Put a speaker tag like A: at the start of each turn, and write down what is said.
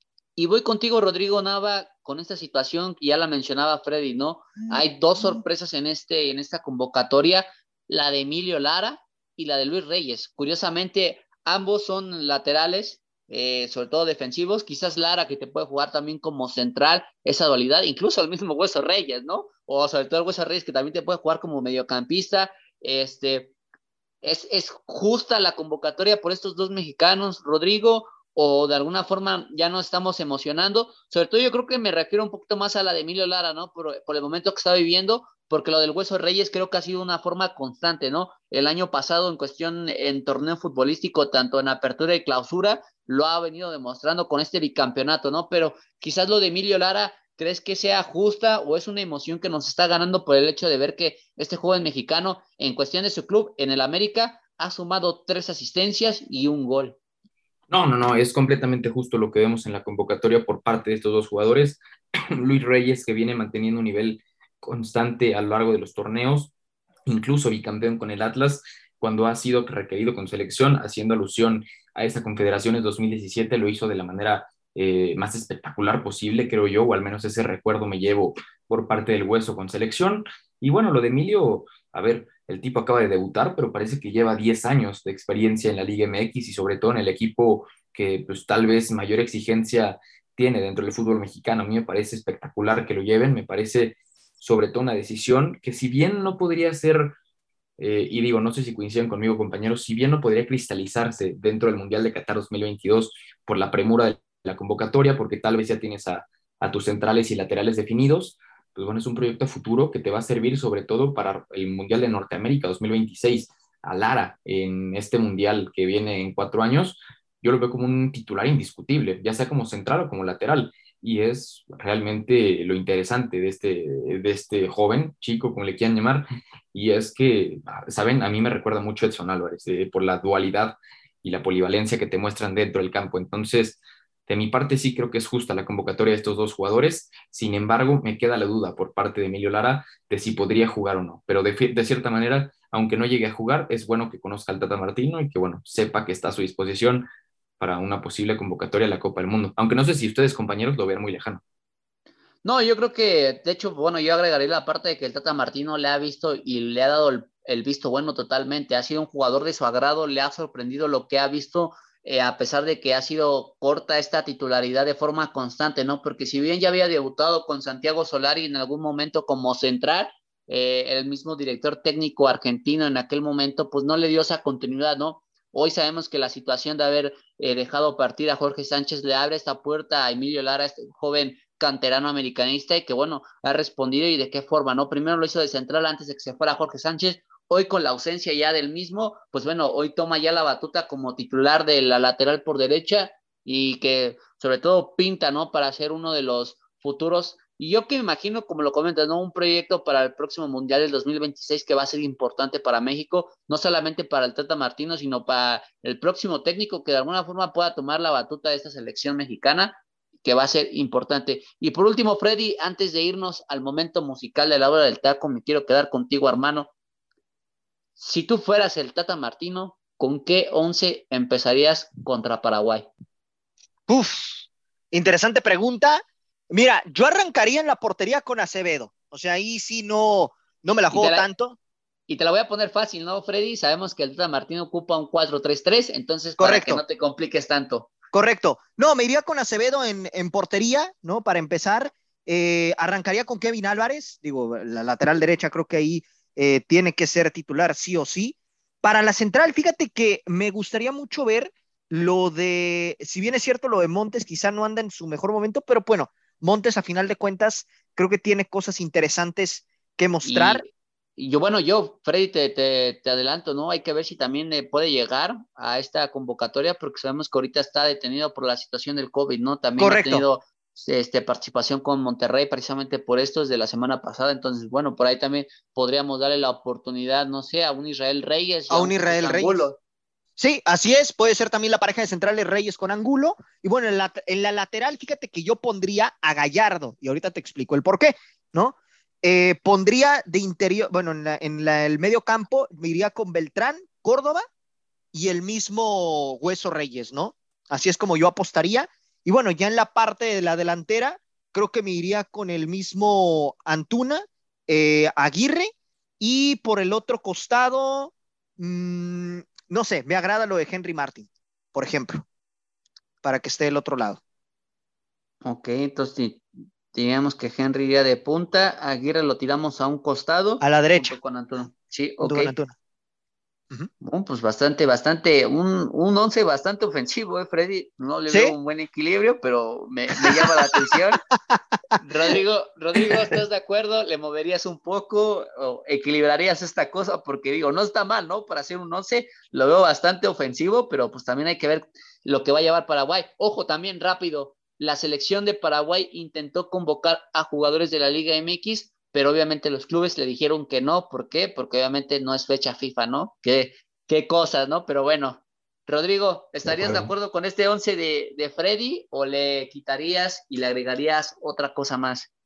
A: Y voy contigo, Rodrigo Nava, con esta situación ya la mencionaba Freddy, ¿no? Hay dos sorpresas en, este, en esta convocatoria, la de Emilio Lara y la de Luis Reyes. Curiosamente, ambos son laterales, eh, sobre todo defensivos. Quizás Lara, que te puede jugar también como central, esa dualidad, incluso el mismo Hueso Reyes, ¿no? O sobre todo el Hueso Reyes, que también te puede jugar como mediocampista. Este, ¿Es, justa la convocatoria por estos dos mexicanos, Rodrigo? ¿O de alguna forma ya no estamos emocionando? Sobre todo yo creo que me refiero un poquito más a la de Emilio Lara, ¿no? Por, el momento que está viviendo, porque lo del Hueso Reyes creo que ha sido una forma constante, ¿no? El año pasado en cuestión en torneo futbolístico, tanto en apertura y clausura, lo ha venido demostrando con este bicampeonato, ¿no? Pero quizás lo de Emilio Lara ¿Crees que sea justa o es una emoción que nos está ganando por el hecho de ver que este joven mexicano, en cuestión de su club, en el América, ha sumado tres asistencias y un gol?
B: No, no, no, es completamente justo lo que vemos en la convocatoria por parte de estos dos jugadores. Luis Reyes, que viene manteniendo un nivel constante a lo largo de los torneos, incluso bicampeón con el Atlas, cuando ha sido requerido con selección, haciendo alusión a esta Confederaciones 2017, lo hizo de la manera eh, más espectacular posible, creo yo, o al menos ese recuerdo me llevo por parte del hueso con selección. Y bueno, lo de Emilio, a ver, el tipo acaba de debutar, pero parece que lleva 10 años de experiencia en la Liga MX y sobre todo en el equipo que pues tal vez mayor exigencia tiene dentro del fútbol mexicano. A mí me parece espectacular que lo lleven, me parece sobre todo una decisión que si bien no podría ser, eh, y digo, no sé si coinciden conmigo compañeros, si bien no podría cristalizarse dentro del Mundial de Qatar 2022 por la premura del la convocatoria, porque tal vez ya tienes a, tus centrales y laterales definidos, pues bueno, es un proyecto futuro que te va a servir sobre todo para el Mundial de Norteamérica 2026, a Lara en este Mundial que viene en cuatro años, yo lo veo como un titular indiscutible, ya sea como central o como lateral. Y es realmente lo interesante de este, de este joven, chico, como le quieran llamar, y es que, saben, a mí me recuerda mucho a Edson Álvarez, eh, por la dualidad y la polivalencia que te muestran dentro del campo. Entonces, de mi parte sí creo que es justa la convocatoria de estos dos jugadores, sin embargo me queda la duda por parte de Emilio Lara de si podría jugar o no, pero de, cierta manera, aunque no llegue a jugar, es bueno que conozca al Tata Martino y que bueno, sepa que está a su disposición para una posible convocatoria a la Copa del Mundo, aunque no sé si ustedes compañeros lo vean muy lejano.
A: No, yo creo que, de hecho, bueno, yo agregaría la parte de que el Tata Martino le ha visto y le ha dado el, el visto bueno totalmente, ha sido un jugador de su agrado, le ha sorprendido lo que ha visto eh, a pesar de que ha sido corta esta titularidad de forma constante, ¿no? Porque si bien ya había debutado con Santiago Solari en algún momento como central, eh, el mismo director técnico argentino en aquel momento, pues no le dio esa continuidad, ¿no? Hoy sabemos que la situación de haber eh, dejado partir a Jorge Sánchez le abre esta puerta a Emilio Lara, este joven canterano americanista, y que bueno, ha respondido y de qué forma, ¿no? Primero lo hizo de central antes de que se fuera Jorge Sánchez, Hoy con la ausencia ya del mismo, pues bueno, hoy toma ya la batuta como titular de la lateral por derecha y que sobre todo pinta, ¿no? Para ser uno de los futuros. Y yo que me imagino, como lo comentas, ¿no? Un proyecto para el próximo Mundial del 2026 que va a ser importante para México, no solamente para el Tata Martino, sino para el próximo técnico que de alguna forma pueda tomar la batuta de esta selección mexicana que va a ser importante. Y por último, Freddy, antes de irnos al momento musical de la hora del taco, me quiero quedar contigo, hermano. Si tú fueras el Tata Martino, ¿con qué once empezarías contra Paraguay?
C: Uf, interesante pregunta. Mira, yo arrancaría en la portería con Acevedo. O sea, ahí sí no, no me la juego tanto.
A: Y te la voy a poner fácil, ¿no, Freddy? Sabemos que el Tata Martino ocupa un 4-3-3, entonces para que no te compliques tanto.
C: Correcto. No, me iría con Acevedo en, portería, ¿no? Para empezar. Eh, arrancaría con Kevin Álvarez, digo, la lateral derecha creo que ahí eh, tiene que ser titular sí o sí. Para la central, fíjate que me gustaría mucho ver lo de, si bien es cierto, lo de Montes quizá no anda en su mejor momento, pero bueno, Montes a final de cuentas creo que tiene cosas interesantes que mostrar.
A: Y, yo, bueno, yo, Freddy, te, te, adelanto, ¿no? Hay que ver si también puede llegar a esta convocatoria, porque sabemos que ahorita está detenido por la situación del COVID, ¿no? También ha tenido este, participación con Monterrey precisamente por esto desde la semana pasada. Entonces, bueno, por ahí también podríamos darle la oportunidad, no sé, a un Israel Reyes.
C: A un Israel Reyes. Sí, así es, puede ser también la pareja de centrales Reyes con Angulo. Y bueno, en la, en la lateral, fíjate que yo pondría a Gallardo, y ahorita te explico el por qué, ¿no? Eh, pondría de interior, bueno, en, en el medio campo, me iría con Beltrán, Córdoba y el mismo Hueso Reyes, ¿no? Así es como yo apostaría. Y bueno, ya en la parte de la delantera, creo que me iría con el mismo Antuna, eh, Aguirre, y por el otro costado, mmm, no sé, me agrada lo de Henry Martin, por ejemplo, para que esté del otro lado.
A: Ok, entonces digamos que Henry iría de punta, Aguirre lo tiramos a un costado.
C: A la derecha.
A: Con Antuna. Sí, ok. Antuna pues bastante, bastante, un, un once bastante ofensivo, ¿eh, Freddy? No le veo un buen equilibrio, pero me, llama la atención. Rodrigo, Rodrigo, ¿estás de acuerdo? ¿Le moverías un poco o equilibrarías esta cosa? Porque digo, no está mal, ¿no? Para hacer un once, lo veo bastante ofensivo, pero pues también hay que ver lo que va a llevar Paraguay. Ojo, también rápido, la selección de Paraguay intentó convocar a jugadores de la Liga MX pero obviamente los clubes le dijeron que no, ¿por qué? Porque obviamente no es fecha FIFA, ¿no? Qué, qué cosas, ¿no? Pero bueno, Rodrigo, ¿estarías de acuerdo, con este 11 de, de, Freddy o le quitarías y le agregarías otra cosa más?